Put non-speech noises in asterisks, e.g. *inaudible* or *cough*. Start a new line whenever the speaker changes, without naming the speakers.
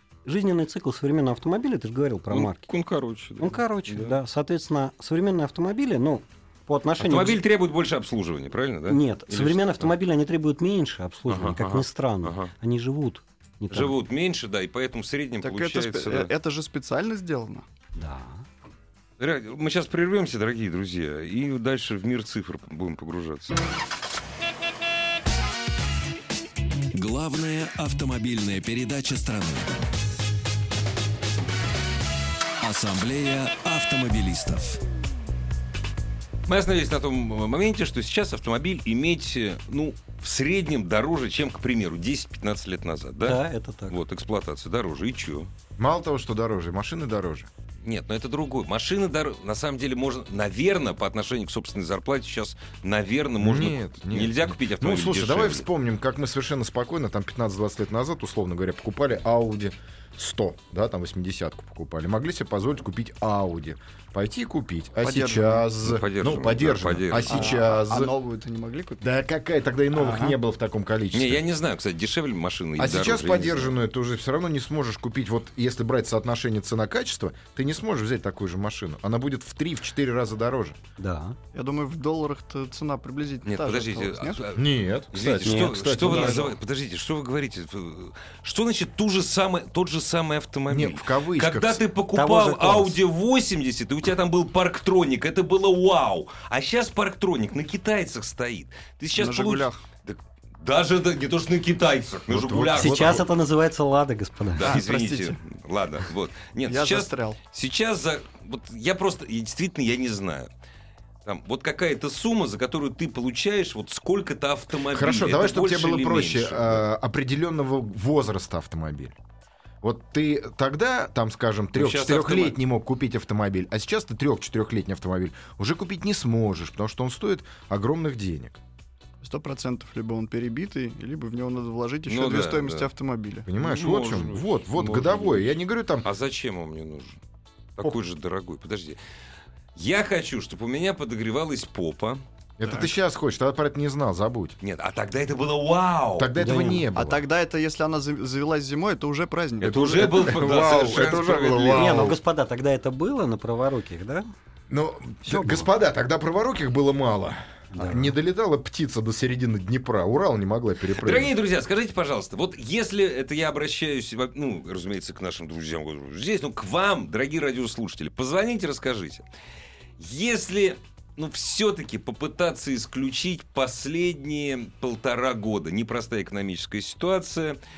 жизненный цикл современного автомобиля, ты же говорил про
Ну,
Он-
марки.
Он короче. да.
Ну, короче, да. Соответственно, современные автомобили, ну, по отношению...
Автомобиль
к-
требует больше обслуживания, правильно, да?
Нет,
Или
современные
что?
автомобили, они требуют меньше обслуживания,
Ага,
как
ага,
ни странно.
ага.
Они живут. не так.
Живут меньше, да, и поэтому в среднем
Так это,
получается...
спе-
да.
э, это же специально сделано.
Да.
Ре- Мы сейчас прервемся, дорогие друзья, и дальше в мир цифр будем погружаться.
Главная автомобильная передача страны. Ассамблея автомобилистов.
Мы остановились на том моменте, что сейчас автомобиль иметь, э, ну, в среднем дороже, чем, к примеру, 10-15 лет назад,
да,
да?
это так.
Вот, эксплуатация дороже, и чё?
Мало того, что дороже, машины дороже.
Нет, но это другое. Машины дороже. На самом деле, можно, наверное, по отношению к собственной зарплате сейчас, наверное, можно...
Нет, нет,
Нельзя
нет.
купить
Ну,
автомобиль
слушай, давай
дешевле.
вспомним, как мы совершенно спокойно, там 15-20 лет назад, условно говоря, покупали Audi 100, да, там 80-ку покупали. Могли себе позволить купить Audi. Пойти и купить. А
Подержанную.
сейчас...
Ну, подержанную,
Ну, подержанную.
да, подержанную.
А сейчас...
А, а новую-то не могли купить?
Да какая тогда и новых
Ага.
не было в таком количестве.
Не, я не знаю, кстати, дешевле машины или
А
дороже,
сейчас
я не знаю.
подержанную ты уже все равно не сможешь купить. Вот если брать соотношение цена-качество, ты не сможешь взять такую же машину. Она будет в 3-4 раза дороже.
Да.
Я думаю, в долларах-то цена приблизительно
Нет,
та же
подождите,
осталась, нет?
а- а-
Нет.
Извините,
Кстати,
что,
нет,
кстати,
что вы
да.
называете? Подождите, что вы говорите? Что значит ту же самый, тот же самый автомобиль?
Нет, в кавычках.
Когда ты
Того же
покупал
класса.
Audi 80, и у тебя там был парктроник, это было вау. А сейчас парктроник на китайцах стоит. Ты сейчас
На
получ-
«Жигулях».
Так даже да, не то, что на китайцах, на
Вот-
«Жигулях».
вот-
Сейчас
Вот-
это называется лада, господа.
Да,
*laughs*
А,
извините.
простите.
Ладно, вот. Нет,
Я
сейчас
застрял.
Сейчас за... Вот я просто... и Действительно, я не знаю. Там, вот какая-то сумма, за которую ты получаешь вот сколько-то автомобилей.
Хорошо,
Это
давай, чтобы тебе
больше
было
или
проще.
меньше?
э, Определенного возраста автомобиль. Вот ты тогда, там, скажем,
Ну, сейчас автомобиль.
трех-четырехлетний мог купить автомобиль, а сейчас ты трех-четырехлетний автомобиль уже купить не сможешь, потому что он стоит огромных денег.
Сто процентов либо он перебитый, либо в него надо вложить еще
Ну
две
да,
стоимости
да.
автомобиля.
Понимаешь,
Ну,
вот в
может
чем.
быть,
Вот, вот
может
годовое.
быть.
Я не говорю там.
А зачем он мне нужен? Такой же дорогой. Подожди. Я хочу, чтобы у меня подогревалась попа.
Это ты сейчас хочешь, тогда про это не знал, забудь.
Нет, а тогда это было вау.
Тогда
Да
этого
не,
не было.
А тогда это, если она за- завелась зимой, это уже праздник.
Это уже
*laughs*
*laughs*
был *laughs* да,
вау,
совершенно
это уже было
справедливо.
вау.
Не, ну, господа, тогда это было на праворуких, да?
Но,
Всё
д-
было.
Ну, господа, тогда праворуких было мало.
А,
Да.
Не долетала птица до середины Днепра. Урал не могла перепрыгнуть.
Дорогие друзья, скажите, пожалуйста, вот если это я обращаюсь, во- ну, разумеется, к нашим друзьям говорю, здесь, ну, к вам, дорогие радиослушатели, позвоните, расскажите. Если, ну, все-таки попытаться исключить последние полтора года, непростая экономическая ситуация,